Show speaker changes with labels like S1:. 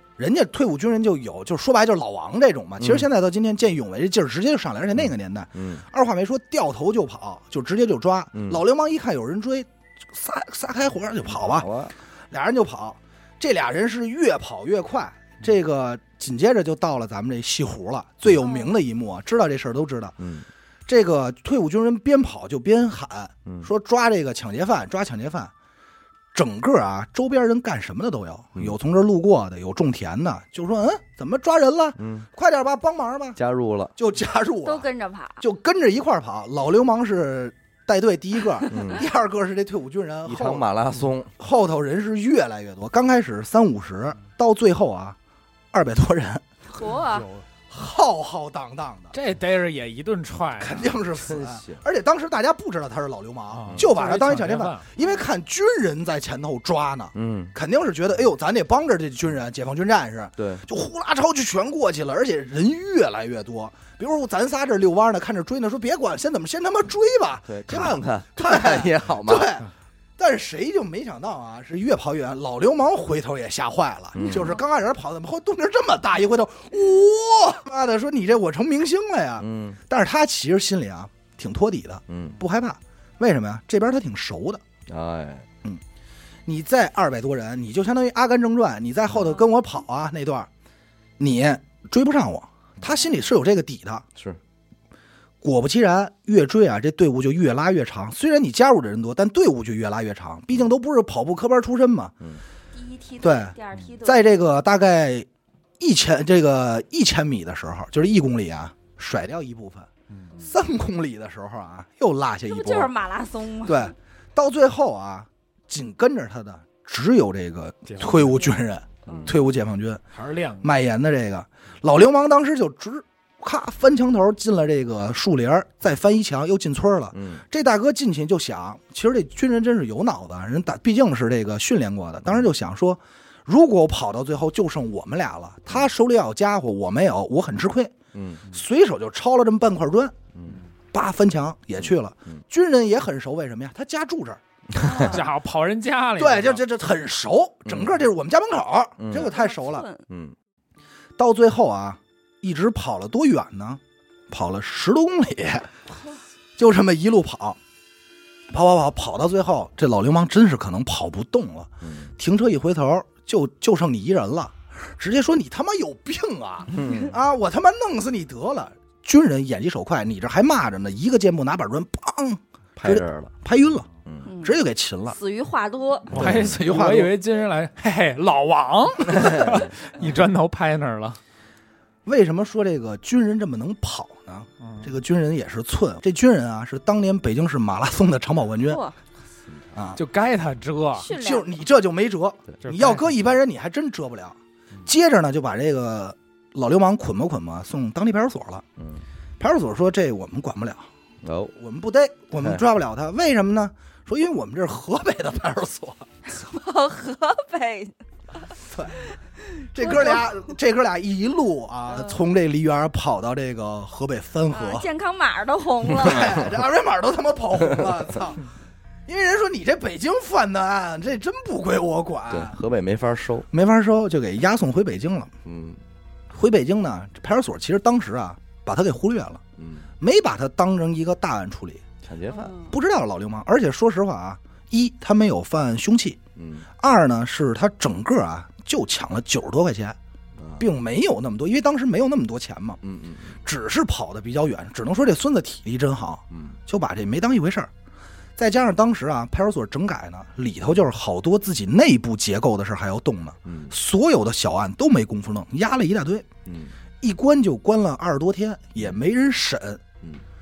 S1: 人家退伍军人就有，就说白了就是老王这种嘛。其实
S2: 嗯
S1: 现在到今天见义勇为这劲儿直接就上来，而且那个年代
S2: 嗯
S1: 二话没说掉头就跑，就直接就抓。
S2: 嗯
S1: 老流氓一看有人追，撒撒开火就跑吧
S2: 好，啊，
S1: 俩人就跑。这俩人是越跑越快，
S2: 嗯
S1: 这个紧接着就到了咱们这西湖了，最有名的一幕啊，知道这事儿都知道。
S2: 嗯
S1: 这个退伍军人边跑就边喊
S2: 嗯，
S1: 说抓这个抢劫犯，抓抢劫犯。整个啊，周边人干什么的都有，
S2: 嗯
S1: 有从这儿路过的，有种田的，就说嗯，怎么抓人了？
S2: 嗯，
S1: 快点吧，帮忙吧，
S2: 加入了，
S1: 就加入
S3: 都
S1: 了，
S3: 跟着跑。
S1: 就跟着一块儿跑。老流氓是带队第一 个，
S2: 嗯，
S1: 第二个是这退伍军人，
S2: 一
S1: 后
S2: 场马拉松，
S1: 后头人是越来越多，刚开始三五
S2: 嗯
S1: 十，到最后啊，二百多人，哎
S3: 嚯，
S1: 啊浩浩荡荡的，
S4: 这逮着也一顿踹啊
S1: 肯定是死
S2: 真
S1: 人。
S2: 行，
S1: 而且当时大家不知道他是老流氓，
S4: 啊，
S1: 就把他当一抢
S4: 抢
S1: 劫犯，
S4: 犯。
S1: 因为看军人在前头抓呢，
S2: 嗯，
S1: 肯定是觉得哎呦，咱得帮着这军人，解放军战士，
S2: 对，
S1: 就呼啦超就全过去了，而且人越来越多。比如说咱仨这遛弯呢，看着追呢，说别管，先怎么先他妈追吧，
S2: 对，啊
S1: 先把
S2: 看看
S1: 对
S2: 看看也好嘛，
S1: 对，但是谁就没想到啊，是越跑越远，老流氓回头也吓坏了，
S2: 嗯
S1: 就是刚开始跑，怎么会动静这么大？一回头，哇、妈的，说你这我成明星了呀！
S2: 嗯
S1: 但是他其实心里啊挺托底的，
S2: 嗯，
S1: 不害怕，为什么呀？这边他挺熟的。
S2: 哎，
S1: 你再二百多人，你就相当于《阿甘正传》，你在后
S3: 嗯
S1: 头跟我跑啊那段儿，你追不上我，他心里是有这个底的。
S2: 是，
S1: 果不其然，越追啊，这队伍就越拉越长。虽然你加入的人多，但队伍就越拉越长。毕竟都不是跑步科班出身嘛。
S3: 嗯第一梯队
S1: 对，
S3: 第二梯队，
S1: 在这个大概一千这个一千米的时候，就是一公里啊，甩掉一部分；
S4: 嗯
S1: 三公里的时候啊，又落下一
S3: 这不
S1: 波。
S3: 就是马拉松 吗？
S1: 对，到最后啊，紧跟着他的只有这个
S4: 解放
S1: 退伍军人、
S2: 嗯
S1: 退伍解放军
S4: 还是亮
S1: 卖盐的这个老流氓，当时就直咔翻墙头进了这个树林儿，再翻一墙又进村儿了。
S2: 嗯
S1: 这大哥进去就想，其实这军人真是有脑子啊，人打毕竟是这个训练过的，当时就想说，如果我跑到最后就剩我们俩了，他手里要有家伙，我没有，我很吃亏。
S2: 嗯
S1: 随手就抄了这么半块砖，
S2: 嗯，
S1: 叭翻墙也去了
S2: 嗯嗯。
S1: 军人也很熟，为什么呀？他家住这儿，
S4: 家伙跑人家里了，
S1: 对，这这这很熟，整个这是我们家门口，
S2: 嗯
S1: 这个太熟了。
S2: 嗯
S1: 到最后啊，一直跑了多远呢？跑了十多公里， 就这么一路跑，跑跑跑，跑到最后，这老流氓真是可能跑不动了。
S2: 嗯
S1: 停车一回头，就就剩你一人了，直接说你他妈有病啊！
S2: 嗯
S1: 啊，我他妈弄死你得了！军人眼疾手快，你这还骂着呢，一个箭步拿板砖，砰，
S2: 拍这儿了，
S1: 拍晕了，
S2: 嗯，
S3: 嗯
S1: 直接就给擒了。
S3: 死于话多，
S4: 我还以为我以为军人来，嘿嘿，老 王，一砖头拍那儿了。
S1: 为什么说这个军人这么能跑呢？
S4: 嗯
S1: 这个军人也是寸，这军人啊是当年北京市马拉松的长跑冠军
S3: 嚯，
S1: 啊，
S4: 就该他遮，
S3: 训练
S1: 就是你这就没辙，
S4: 就是
S1: 你要
S4: 该
S1: 搁一般人你还真遮不了。
S2: 嗯
S1: 接着呢就把这个老流氓捆吧捆吧送当地派出所了，
S2: 嗯，
S1: 派出所说这我们管不了，
S2: 哦，
S1: 我们不逮，我们抓不了他，为什么呢？说因为我们这是河北的派出 所，
S3: 跑河北，
S1: 这哥俩这哥俩一路啊
S3: 嗯
S1: 从这梨园跑到这个河北三河，
S3: 啊，健康码都红 了
S1: 对，这二维码都他妈跑红了，操！因为人说你这北京犯的案，这真不归我管，
S2: 对，河北没法收，
S1: 没法收，就给押送回北京了。
S2: 嗯
S1: 回北京呢，这派出所其实当时啊，把他给忽略了，
S2: 嗯，
S1: 没把他当成一个大案处理，
S2: 抢劫犯，
S3: 嗯
S1: 不知道是老流氓。而且说实话啊，一他没有犯凶器，
S2: 嗯
S1: 二呢是他整个啊就抢了九十多块钱，
S2: 啊
S1: 并没有那么多，因为当时没有那么多钱嘛，
S2: 嗯嗯
S1: 只是跑的比较远，只能说这孙子体力真好。
S2: 嗯
S1: 就把这没当一回事儿。再加上当时啊，派出所整改呢，里头就是好多自己内部结构的事儿还要动呢，
S2: 嗯
S1: 所有的小案都没工夫弄，压了一大堆，
S2: 嗯
S1: 一关就关了二十多天，也没人审。
S2: 嗯，